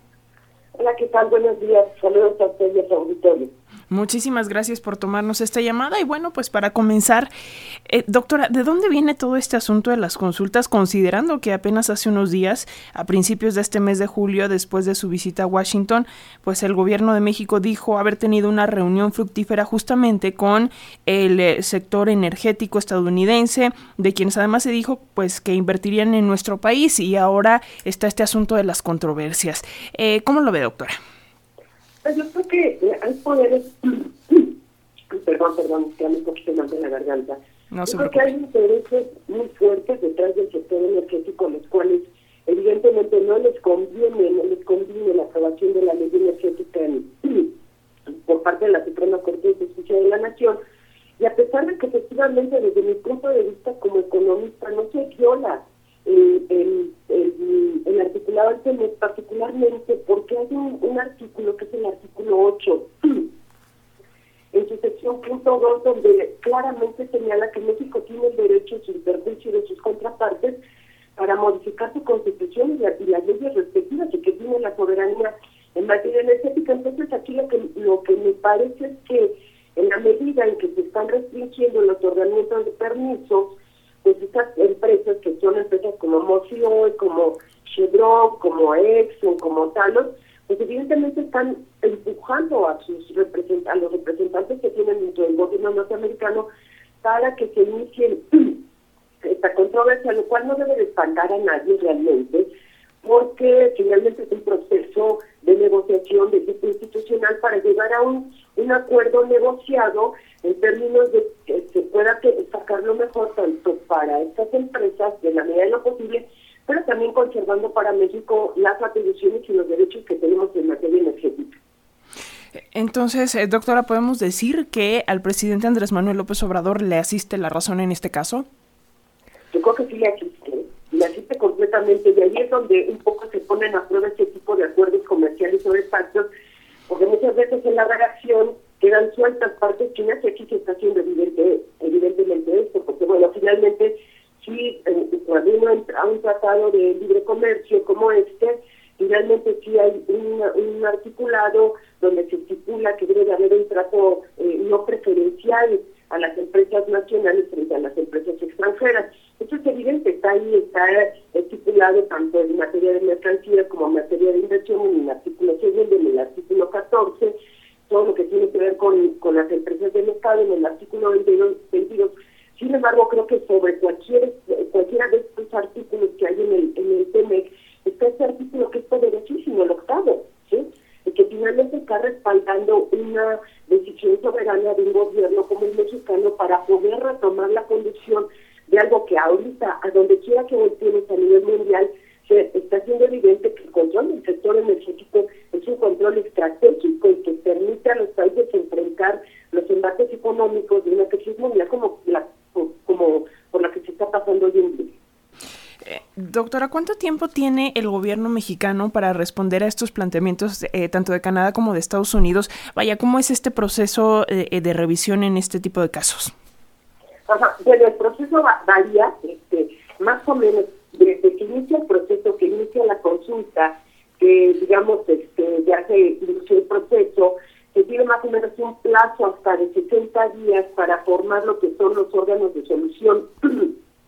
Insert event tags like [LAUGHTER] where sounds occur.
Hola, ¿qué tal? Buenos días. Saludos a ustedes auditorio. Muchísimas gracias por tomarnos esta llamada y bueno, pues para comenzar, eh, doctora, ¿de dónde viene todo este asunto de las consultas considerando que apenas hace unos días, a principios de este mes de julio, después de su visita a Washington, pues el gobierno de México dijo haber tenido una reunión fructífera justamente con el eh, sector energético estadounidense, de quienes además se dijo pues que invertirían en nuestro país y ahora está este asunto de las controversias. Eh, ¿Cómo lo ve, doctora? Pues yo creo que hay poderes, [CLEARS THROAT] perdón, perdón, que un poquito más de la garganta. No yo creo que hay intereses muy fuertes detrás del sector energético, los cuales evidentemente no les conviene, no les conviene la aprobación de la ley energética [CLEARS THROAT] por parte de la Suprema Corte de Justicia de la Nación. Y a pesar de que efectivamente desde mi punto de vista como economista no se viola el, el, el, articulado del TEMEC, particularmente porque hay un, artículo que es el artículo 8, en su sección punto 2, donde claramente señala que México tiene el derecho, sin perjuicio de sus contrapartes, para modificar su constitución y, las leyes respectivas y que tiene la soberanía en materia energética. Entonces aquí lo que, lo que me parece es que en la medida en que se están restringiendo el otorgamiento de permisos, pues estas empresas que son empresas como Mosio, como Chevron, como Exxon, como Talos, pues evidentemente están empujando a sus a los representantes que tienen dentro del gobierno norteamericano para que se inicie [CLEARS THROAT] esta controversia, lo cual no debe de espantar a nadie realmente, porque finalmente es un proceso de negociación de tipo institucional para llegar a un, un acuerdo negociado en términos de que se pueda sacar lo mejor tanto para estas empresas de la medida de lo posible, pero también conservando para México las atribuciones y los derechos que tenemos en materia energética. Entonces, eh, doctora, ¿podemos decir que al presidente Andrés Manuel López Obrador le asiste la razón en este caso? Yo creo que sí le asiste, le asiste completamente, y ahí es donde un poco se ponen a prueba este tipo de acuerdos comerciales sobre pactos, porque muchas veces en la redacción quedan sueltas partes y aquí se está haciendo evidente, evidentemente esto, porque bueno, finalmente si cuando uno entra a un tratado de libre comercio como este, finalmente sí hay un, articulado donde se estipula que debe de haber un trato eh, no preferencial a las empresas nacionales frente a las empresas extranjeras. Esto es evidente, está ahí, está estipulado tanto en materia de mercancías como en materia de inversión en el artículo segundo, en el artículo 14, todo lo que tiene que ver con, con las empresas del Estado en el artículo 22, 22. Sin embargo, creo que sobre cualquier cualquiera de estos artículos que hay en el, en el TEMEC está este artículo que es poderosísimo, el octavo, ¿sí? y que finalmente está respaldando una decisión soberana de un gobierno como el mexicano para poder retomar la conducción de algo que ahorita, a donde quiera que volteemos a nivel mundial, se está haciendo evidente que el control del sector energético es un control estratégico y que permite a los países enfrentar los embates económicos de una crisis mundial como la, como por la que se está pasando hoy en día. Eh, doctora, ¿cuánto tiempo tiene el gobierno mexicano para responder a estos planteamientos eh, tanto de Canadá como de Estados Unidos? Vaya, ¿cómo es este proceso eh, de revisión en este tipo de casos? Bueno, el proceso varía, este, más o menos desde que inicia el proceso, que inicia la consulta, que digamos este, ya se inició el proceso, se tiene más o menos un plazo hasta de 60 días para formar lo que son los órganos de solución